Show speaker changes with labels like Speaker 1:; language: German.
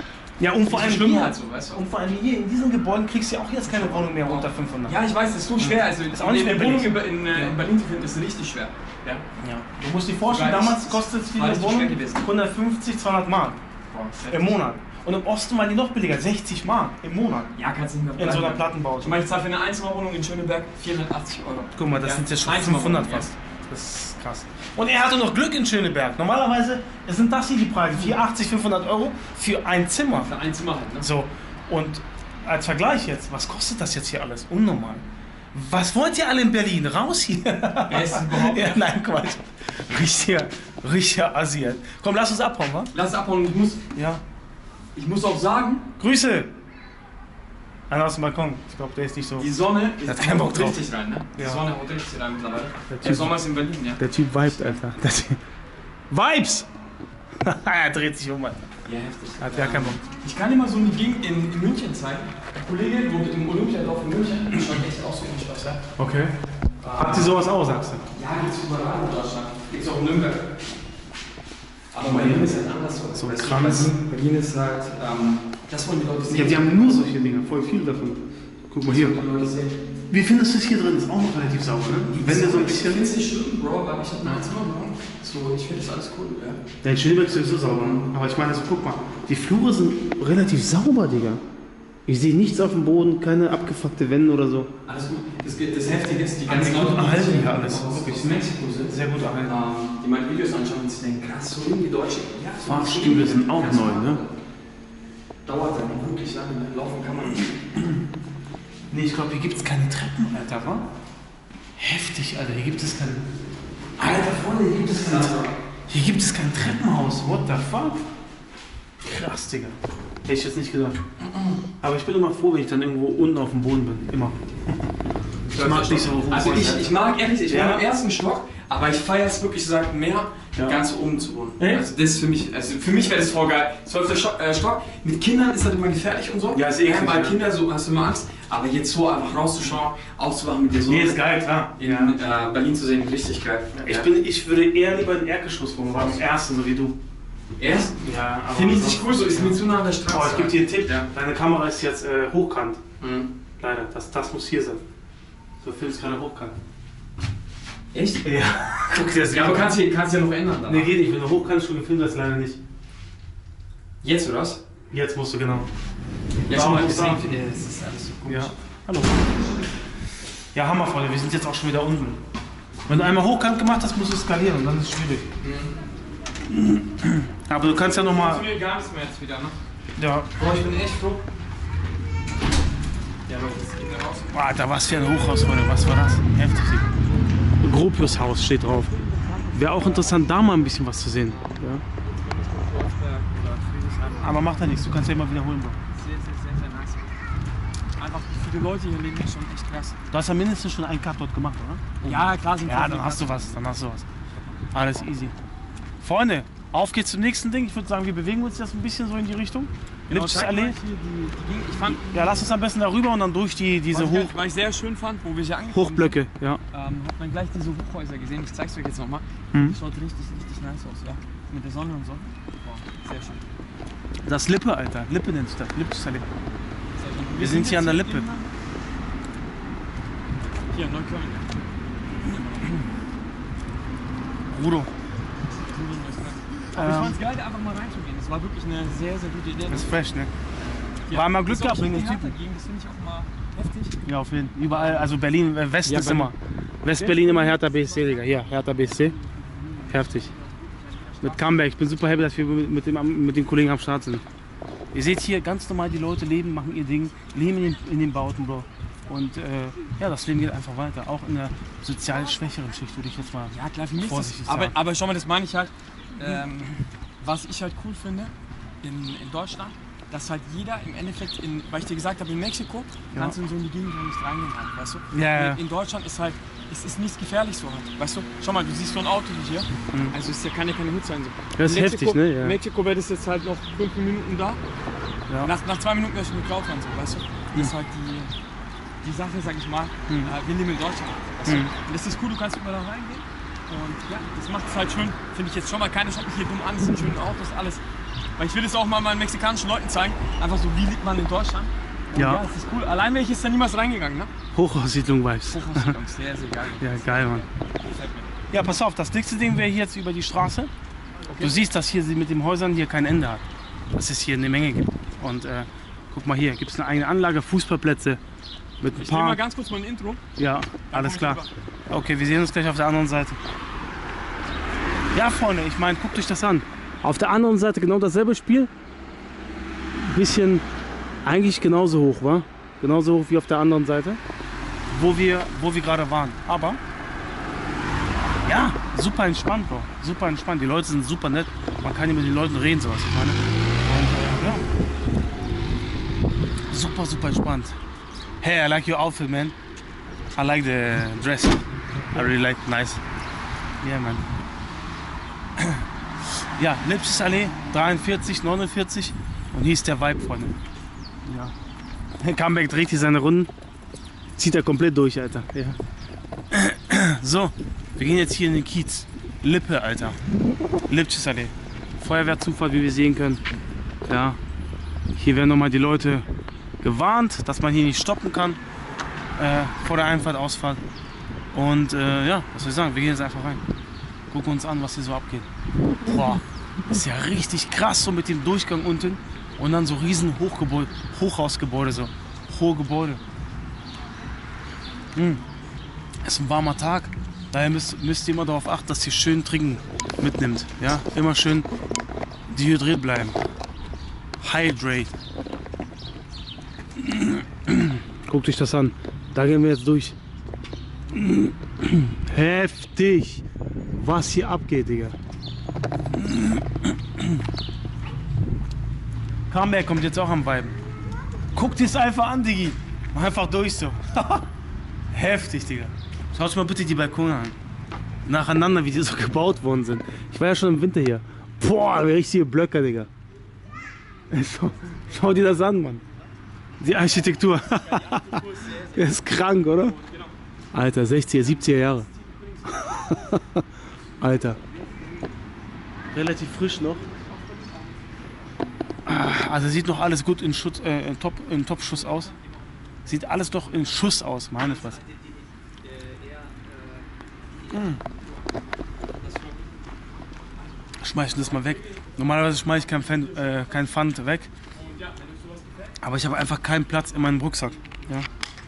Speaker 1: Ja, und vor allem hier.
Speaker 2: halt so, weißt du?
Speaker 1: Und vor allem hier in diesen Gebäuden kriegst du ja auch jetzt keine Wohnung mehr unter 500.
Speaker 2: Ja, ich weiß, das ist so schwer. Also
Speaker 1: Ist auch nicht
Speaker 2: eine Wohnung in, in, äh, in Berlin zu finden, ist richtig schwer. Ja.
Speaker 1: Ja. Du musst dir vorstellen, damals kostet es diese
Speaker 2: richtig
Speaker 1: Wohnung
Speaker 2: schwer gewesen.
Speaker 1: 150, 200 Mark im Monat. Und im Osten waren die noch billiger, 60 Mark im Monat.
Speaker 2: Ja, kannst du nicht mehr
Speaker 1: In so einer
Speaker 2: bleiben.
Speaker 1: Plattenbau.
Speaker 2: Zum Beispiel zahle für eine Einzimmerwohnung in Schöneberg 480 Euro.
Speaker 1: Guck mal, das
Speaker 2: Ja,
Speaker 1: sind jetzt schon
Speaker 2: Einzimmerwohnung,
Speaker 1: 500 fast. Das ist krass. Und er hatte noch Glück in Schöneberg. Normalerweise sind das hier die Preise. 480, 500 Euro für ein Zimmer.
Speaker 2: Für ein Zimmer halt, ne?
Speaker 1: So, und als Vergleich jetzt, was kostet das jetzt hier alles? Unnormal. Was wollt ihr alle in Berlin? Raus hier!
Speaker 2: Überhaupt?
Speaker 1: ja, nein, Quatsch. Richtiger, richtiger Asiat. Komm, lass uns abhauen, wa?
Speaker 2: Lass es abhauen. Ich muss,
Speaker 1: Ja.
Speaker 2: ich muss auch sagen,
Speaker 1: Grüße! Einer aus dem Balkon. Ich glaube, der ist nicht so.
Speaker 2: die Sonne
Speaker 1: hat
Speaker 2: ist
Speaker 1: keinen Bock drauf.
Speaker 2: richtig rein, ne? Die
Speaker 1: Ja.
Speaker 2: Sonne haut richtig rein mittlerweile.
Speaker 1: Der
Speaker 2: Der
Speaker 1: Typ-
Speaker 2: Sommer ist in Berlin, ja.
Speaker 1: Der Typ vibet, Alter. Der typ. Vibes! er dreht sich um, Alter.
Speaker 2: Ja, heftig.
Speaker 1: Hat ja keinen Bock.
Speaker 2: Ich kann dir mal so eine Gegend in, in München zeigen. Ein Kollege wohnt im Olympiadorf in München. Schaut echt aus wie Stadt, ja.
Speaker 1: Okay. Habt ihr sowas auch, sagst du?
Speaker 2: Ja, gibt's überall in Deutschland. Gibt's auch in Nürnberg. Aber Berlin ist halt anders so.
Speaker 1: So
Speaker 2: Berlin ist halt, ähm, das wollen die Leute sehen.
Speaker 1: Ja, die haben nur solche Dinger, voll viel davon. Guck mal hier. Wie findest du es hier drin? Ist auch noch relativ sauber, ne? Wenn du so ein
Speaker 2: Ich
Speaker 1: bisschen.
Speaker 2: finde es nicht schlimm, Bro, aber ich habe eine Zimmerwohnung. So, ich finde das alles cool, ja.
Speaker 1: Dein Schneeberg ist sowieso sauber. ne? Aber ich meine, so guck mal, die Flure sind relativ sauber, Digga. Ich sehe nichts auf dem Boden, keine abgefuckte Wände oder so.
Speaker 2: Alles gut. Das, das Heftige ist, die ganzen Leute, die
Speaker 1: erhalten
Speaker 2: hier
Speaker 1: alles.
Speaker 2: aus? Mexiko sind,
Speaker 1: Sehr gut erhalten.
Speaker 2: ähm, die meine Videos anschauen und sich denken, krass, so leben die Deutschen. Ja, so
Speaker 1: Fahrstühle sind auch neu, ne?
Speaker 2: Dauert dann wirklich lange, ne? laufen kann man nicht.
Speaker 1: Nee, ich glaube, hier gibt es keine Treppen, Alter, wa? Heftig, Alter, hier gibt es kein. Alter, Freunde, hier gibt es kein. Hier gibt es kein Treppenhaus. What the fuck? Krass, Digga. Hätte ich jetzt nicht gedacht. Aber ich bin immer froh, wenn ich dann irgendwo unten auf dem Boden bin. Immer. Ich mag nicht so hoch.
Speaker 2: Also ich, ich mag ehrlich, ich
Speaker 1: Ja.
Speaker 2: wohne im ersten Stock, aber ich feiere es wirklich gesagt mehr,
Speaker 1: Ja.
Speaker 2: ganz oben zu wohnen.
Speaker 1: Echt?
Speaker 2: Also das ist für mich, also für mich wäre das voll geil. Zwölfter Stock, äh, Stock, mit Kindern ist das immer gefährlich und so.
Speaker 1: Ja, ist eklig,
Speaker 2: Weil
Speaker 1: ja.
Speaker 2: Kinder so hast du immer Angst, aber jetzt so einfach rauszuschauen, aufzuwachen mit dir so
Speaker 1: Nee, ist geil, klar.
Speaker 2: in äh, Berlin zu sehen, richtig geil.
Speaker 1: Ich, bin, ich würde eher lieber in Erdgeschoss wohnen, aber im ersten, so wie du.
Speaker 2: Erst
Speaker 1: Ja, aber.
Speaker 2: finde ich nicht cool, so ist mir zu nah an der Straße.
Speaker 1: Oh, ich gebe dir einen Tipp.
Speaker 2: Ja.
Speaker 1: Deine Kamera ist jetzt äh, hochkant.
Speaker 2: Mhm.
Speaker 1: Leider, das, das muss hier sein. So filmst gerade hochkant.
Speaker 2: Echt?
Speaker 1: Ja, guck dir das
Speaker 2: Ja, aber kannst du kannst ja noch ändern. danach.
Speaker 1: Nee, geht nicht. Wenn du hochkant schon gefilmt hast, leider nicht.
Speaker 2: Jetzt oder was?
Speaker 1: Jetzt musst du genau.
Speaker 2: Ja,
Speaker 1: Warum
Speaker 2: schon mal
Speaker 1: sagen?
Speaker 2: Ja, das ist alles so komisch.
Speaker 1: Ja. Hallo. Ja, Hammer, Freunde. Wir sind jetzt auch schon wieder unten. Wenn du einmal hochkant gemacht hast, musst du skalieren und dann ist es schwierig. Aber du kannst ja nochmal.
Speaker 2: Funktioniert gar nichts mehr jetzt wieder, ne?
Speaker 1: Ja.
Speaker 2: Boah, ich bin echt froh. Ja, aber das geht nicht raus.
Speaker 1: Alter, was für ein Hochhaus, Freunde. Was war das? Heftig. Gropius-Haus steht drauf. Wäre auch interessant, da mal ein bisschen was zu sehen. Ja. Aber macht ja nichts. Du kannst ja immer wiederholen. Bro.
Speaker 2: Sehr, sehr, sehr, sehr nice. Einfach wie viele Leute hier leben, ist schon echt krass.
Speaker 1: Du hast ja mindestens schon einen Cut dort gemacht, oder?
Speaker 2: Ja, klar sind
Speaker 1: Ja, dann hast du was, dann hast du was. Alles easy. Freunde, auf geht's zum nächsten Ding. Ich würde sagen, wir bewegen uns jetzt ein bisschen so in die Richtung.
Speaker 2: Genau,
Speaker 1: Lipschitz
Speaker 2: zeig mal
Speaker 1: Allee.
Speaker 2: hier die, die Gegend. Ich fand,
Speaker 1: Ja, lass uns am besten darüber und dann durch die, diese
Speaker 2: was, ich,
Speaker 1: Hoch,
Speaker 2: halt- was ich sehr schön fand, wo wir hier angekommen
Speaker 1: Hochblöcke. Ja.
Speaker 2: sind, ähm, hat man gleich diese Hochhäuser gesehen. Ich zeig's euch jetzt nochmal.
Speaker 1: Mhm.
Speaker 2: Schaut richtig, richtig nice aus, ja. Mit der Sonne und so. Wow, sehr schön.
Speaker 1: Das Lippe, Alter. Lippe nennt sich das. Lipschitz Allee.
Speaker 2: Sehr schön.
Speaker 1: Wir sind hier an der Lippe.
Speaker 2: Hier Neukölln.
Speaker 1: Rudo.
Speaker 2: Aber ich
Speaker 1: Ähm,
Speaker 2: fand's geil, da einfach mal reinzugehen. Das war wirklich eine sehr, sehr gute Idee.
Speaker 1: das ist fresh, ne?
Speaker 2: Ja.
Speaker 1: war mal Glück gehabt
Speaker 2: die
Speaker 1: den Typen.
Speaker 2: Hertha-Gegend, Das finde ich auch mal heftig.
Speaker 1: Ja, auf jeden Fall. Überall, also Berlin, äh, West
Speaker 2: Ja,
Speaker 1: ist
Speaker 2: Berlin.
Speaker 1: immer. West-Berlin immer Hertha BSC, Digga. Hier, Hertha BSC. Heftig. Mit Comeback. Ich bin super happy, dass wir mit, dem, mit den Kollegen am Start sind. Ihr seht hier ganz normal, die Leute leben, machen ihr Ding, leben in den, in den Bauten, Bro. Und äh, ja, das Leben geht einfach weiter. Auch in der sozial schwächeren Schicht, würde ich jetzt mal.
Speaker 2: Ja, klar, für mich ist das,
Speaker 1: Vorsichtig
Speaker 2: aber, aber schau mal, das meine ich halt. Ähm, was ich halt cool finde in, in Deutschland, dass halt jeder im Endeffekt, in, weil ich dir gesagt habe, in Mexiko
Speaker 1: Ja.
Speaker 2: kannst du in so in die Gegend halt nicht reingehen, halt, weißt du?
Speaker 1: Ja, ja.
Speaker 2: In, in Deutschland ist halt, es ist nichts gefährlich so halt, weißt du? Schau mal, du siehst so ein Auto wie hier, also es ja, kann ja keine Hut sein so.
Speaker 1: Mhm. Das ist
Speaker 2: In
Speaker 1: heftig, ne? Ja.
Speaker 2: In Mexiko wäre das jetzt halt noch fünf Minuten da,
Speaker 1: Ja.
Speaker 2: nach, nach zwei Minuten wäre schon geklaut worden, so, weißt du? Das ist halt die, die Sache, sag ich mal,
Speaker 1: Mhm.
Speaker 2: äh, wir leben in Deutschland. Weißt du? Und das ist cool, du kannst überall reingehen. Und ja, das macht es halt schön, finde ich jetzt schon mal. Keiner schaut mich hier dumm an, es sind schöne Autos, alles. Weil ich will das auch mal meinen mexikanischen Leuten zeigen. Einfach so, wie lebt man in Deutschland. Und
Speaker 1: Ja.
Speaker 2: ja, das ist cool. Allein wäre ich jetzt da niemals reingegangen, ne?
Speaker 1: Hochhaussiedlung-Vibes.
Speaker 2: Hochhausgang, sehr, sehr geil.
Speaker 1: Ja, geil, Mann. Ja, pass auf, das nächste Ding wäre hier jetzt über die Straße. Du siehst, dass hier sie mit den Häusern hier kein Ende hat. Dass es hier eine Menge gibt. Und äh, guck mal hier, gibt es eine eigene Anlage, Fußballplätze mit ein
Speaker 2: Ich nehme mal ganz kurz mein Intro.
Speaker 1: Ja, alles klar.
Speaker 2: ich
Speaker 1: Okay, wir sehen uns gleich auf der anderen Seite. Ja, Freunde, ich meine, guckt euch das an. Auf der anderen Seite genau dasselbe Spiel. Bisschen eigentlich genauso hoch, war? Genauso hoch wie auf der anderen Seite. Wo wir, wo wir gerade waren. Aber ja, super entspannt, Bro. Super entspannt. Die Leute sind super nett. Man kann hier mit den Leuten reden, sowas. Ich meine. Und, äh, ja. Super, super entspannt. Hey, I like your outfit, man. I like the dress. I really like nice. Yeah, man. Ja, Lipschitz Allee, 43, 49. Und hier ist der Vibe, Freunde. Ja. Comeback dreht hier seine Runden. Zieht er komplett durch, Alter. Ja. So, wir gehen jetzt hier in den Kiez. Lippe, Alter. Lipschitz Allee. Feuerwehrzufall, wie wir sehen können. Ja. Hier werden nochmal die Leute gewarnt, dass man hier nicht stoppen kann. Äh, vor der Einfahrt, Ausfahrt. Und äh, ja, was soll ich sagen, wir gehen jetzt einfach rein. Gucken uns an, was hier so abgeht. Boah, ist ja richtig krass so mit dem Durchgang unten. Und dann so riesen Hochgebäude, Hochhausgebäude, so hohe Gebäude. Hm. Es ist ein warmer Tag, daher müsst, müsst ihr immer darauf achten, dass ihr schön trinken mitnimmt. Ja, immer schön dehydriert bleiben. Hydrate. Guckt euch das an. Da gehen wir jetzt durch. Heftig. Was hier abgeht, Digga. Comeback kommt jetzt auch am Weiben. Guck dir es einfach an, Digi. Mach einfach durch so. Heftig, Digga. Schaut mal bitte die Balkone an. Nacheinander, wie die so gebaut worden sind. Ich war ja schon im Winter hier. Boah, richtige Blöcke, Digga. Schau, schau dir das an, Mann. Die Architektur. Das ist krank, oder? Alter, 60er, 70er Jahre. Alter. Relativ frisch noch. Also sieht noch alles gut in, Schutz, äh, in, Top, in Top-Schuss aus. Sieht alles doch in Schuss aus, meines was. Mm. Schmeißen das mal weg. Normalerweise schmeiße ich kein, Pfand, äh, kein Pfand weg. Aber ich habe einfach keinen Platz in meinem Rucksack. Ja.